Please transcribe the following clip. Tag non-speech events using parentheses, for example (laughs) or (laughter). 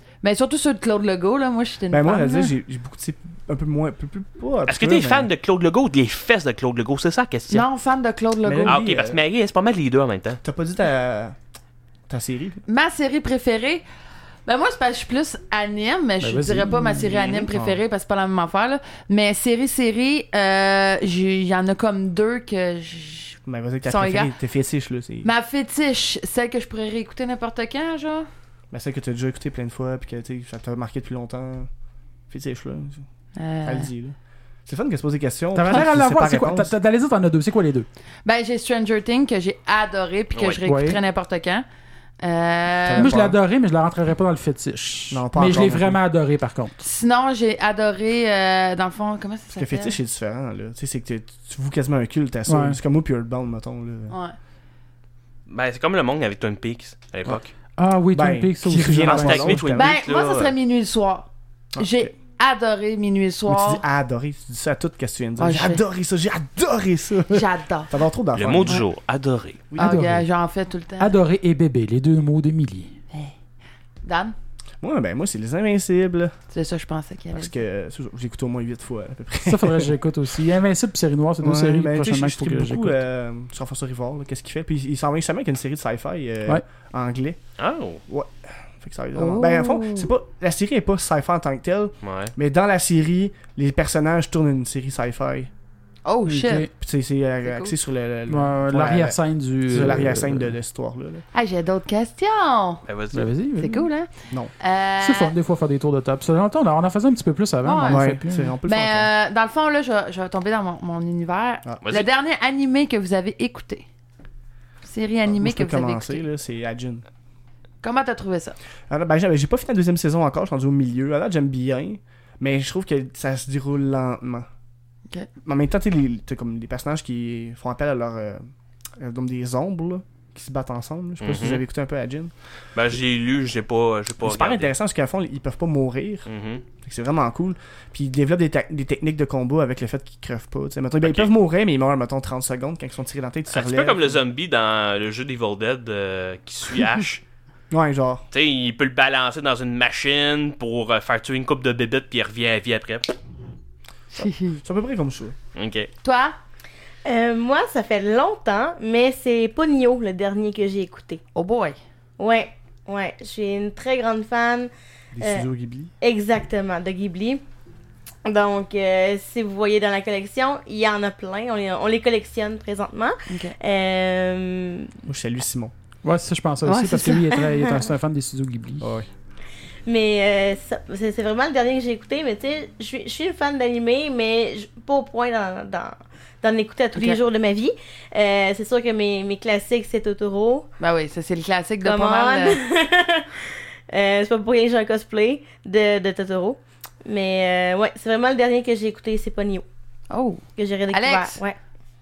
Mais surtout ceux de Claude Legault, là. Moi, je suis une Ben, moi, fan, à dire, là. j'ai j'ai beaucoup de. c'est Un peu moins. un peu plus- pas un Est-ce que peu, t'es mais- ben. fan de Claude Legault ou des fesses de Claude Legault C'est ça la question. Non, fan de Claude Legault. Mais- Ah, ok, Oui, parce euh, que Marie, c'est pas mal les deux en même temps. T'as pas dit ta. ta série là? Ma série préférée. Ben moi, c'est parce que je suis plus anime, mais je Ben, vas-y. dirais pas ma série Ah. anime préférée parce que c'est pas la même affaire. Là. Mais série, série, euh, j'ai- il y en a comme deux que je- Ben, vas-y, que Son ta préférée. gars. T'es fétiche, là. c'est- Ma fétiche, celle que je pourrais réécouter n'importe quand, genre. Ben, celle que t'as déjà écoutée plein de fois, puis que tu sais, ça t'a marqué depuis longtemps. Fétiche, là. Euh, Elle dit, là. C'est fun que se pose des questions. T'avais puis l'air à tu sais l'avoir, pas c'est quoi? réponse. T'as- t'as- T'allais dire t'en as deux, c'est quoi les deux? Ben j'ai Stranger Things que j'ai adoré puis que Ouais. je réécouterais Ouais. n'importe quand. Euh, Moi, je pas. l'adorais, mais je la rentrerais pas dans le fétiche. Non, pas mais je l'ai encore. vraiment adoré, par contre. sinon, j'ai adoré, euh, dans le fond, comment ça Parce que s'appelle? fétiche, c'est différent, là. Tu sais, c'est que t'es- tu voues quasiment un culte à ça. Ouais. C'est comme moi, puis Earthbound, mettons, là. Ouais. Ben, c'est comme le monde avec Twin Peaks à l'époque. Ah oui, Ben, Twin Peaks, ça qui aussi. revient j'avais dans Ah, c'était adoré. avec Twin Ben, Peaks, moi, là. ça serait minuit le soir. Ah, j'ai ok. adoré minuit le Mais tu soir. dis ah, adoré, tu dis ça à tout ce que tu viens de dire. Ah, j'ai je sais. adoré ça, j'ai adoré ça. J'adore. T'adores trop d'affaires. Le mot du Ouais. jour, adoré. Oui, Ah, adoré. gars, j'en fais tout le temps. Adoré et bébé, les deux mots d'Emilie. Dan, Moi, ben, moi, c'est Les Invincibles. c'est ça, je pensais qu'il y avait. Parce que c'est ça, j'ai écouté au moins 8 fois, à (laughs) peu près. Ça, faudrait que j'écoute aussi. Invincible et Série Noire, c'est deux Ouais, séries ben, tu sais, prochainement je- qu'il faut que je tripe j'écoute. beaucoup euh, sur François Rivard, là, qu'est-ce qu'il fait. Puis il s'en vient justement avec une série de sci-fi euh, Ouais. anglais. Oh, Fait que ça va être vraiment- Oh. Ben, en fond, c'est pas... la série est pas sci-fi en tant que telle, ouais. mais dans la série, les personnages tournent une série sci-fi. Oh Ok. shit! Ouais, Puis tu sais, c'est euh, C'est axé cool. sur le- le- le- euh, L'arrière-scène du. sur euh, l'arrière-scène de, de cette histoire-là. là. Ah, j'ai d'autres questions! Ben, vas-y. Ben, vas-y. C'est vas-y. cool, hein? Non. Euh, C'est fun, des fois, faire des tours de table. Ça, dans le temps, on en- on en faisait un petit peu plus avant, mais on en fait Ouais, plus. c'est- on peut le faire. encore. Ben, euh, dans le fond, là, je, vais- je vais tomber dans mon, mon univers. Ah, vas-y. le dernier animé que vous avez écouté. Série Ah, moi, animée je que peux vous avez commencer, écoutée. là, c'est Adjun. Comment t'as (laughs) trouvé ça? Alors, ben, j'ai j'ai pas fini la deuxième saison encore, je suis rendu au milieu. Alors, j'aime bien, mais je trouve que ça se déroule lentement. Ok. Mais en même temps, tu sais, les- t'as comme des personnages qui font appel à leur. euh, euh, comme des ombres, là, qui se battent ensemble. là. Je sais pas si Mhm. vous avez écouté un peu Adjun. Ben, j'ai lu, j'ai pas, j'ai pas C'est super regardé. intéressant parce qu'à fond, ils peuvent pas mourir. Mhm. Fait que C'est vraiment cool. Puis ils développent des, ta- des techniques de combat avec le fait qu'ils crevent pas. tu sais. Mettons, ben, Ok. Ah, Ils peuvent mourir, mais ils meurent, mettons, 30 secondes quand ils sont tirés dans la tête. Ils se C'est un petit peu relèvent. comme le zombie dans le jeu d'Evil Dead euh, qui suit Ash. Ouais, genre. Tu sais, il peut le balancer dans une machine pour euh, faire tuer une coupe de bébites puis il revient à vie après. C'est à peu près comme Euh, ça. Ok. Toi? Euh, moi, ça fait longtemps, mais c'est Ponyo, le dernier que j'ai écouté. Oh boy! Ouais, ouais. Je suis une très grande fan, Des Euh, studios Ghibli. exactement, de Ghibli. Donc, euh, si vous voyez dans la collection, il y en a plein. On les, on les collectionne présentement. Ok. Euh, Moi, je salue Simon. Ouais, c'est ça, je pensais Ouais, aussi, c'est parce que ça. (laughs) Ah lui, il est, très, il est un, c'est un fan des studios Ghibli. Ouais. Mais euh, ça- c'est c'est vraiment le dernier que j'ai écouté. Mais tu sais, je suis- je suis une fan d'animé, mais je- pas au point d'en- d'en d'en écouter à tous Ok. les jours de ma vie. Euh, c'est sûr que mes, mes classiques, c'est Totoro. Ben oui, ça, c'est le classique de Come pas mal. on! de- (laughs) Euh, c'est pas pour rien que j'ai un cosplay de, de Totoro. Mais euh, ouais, c'est vraiment le dernier que j'ai écouté, c'est Ponyo, Oh! que j'ai redécouvert. Alex! Ouais.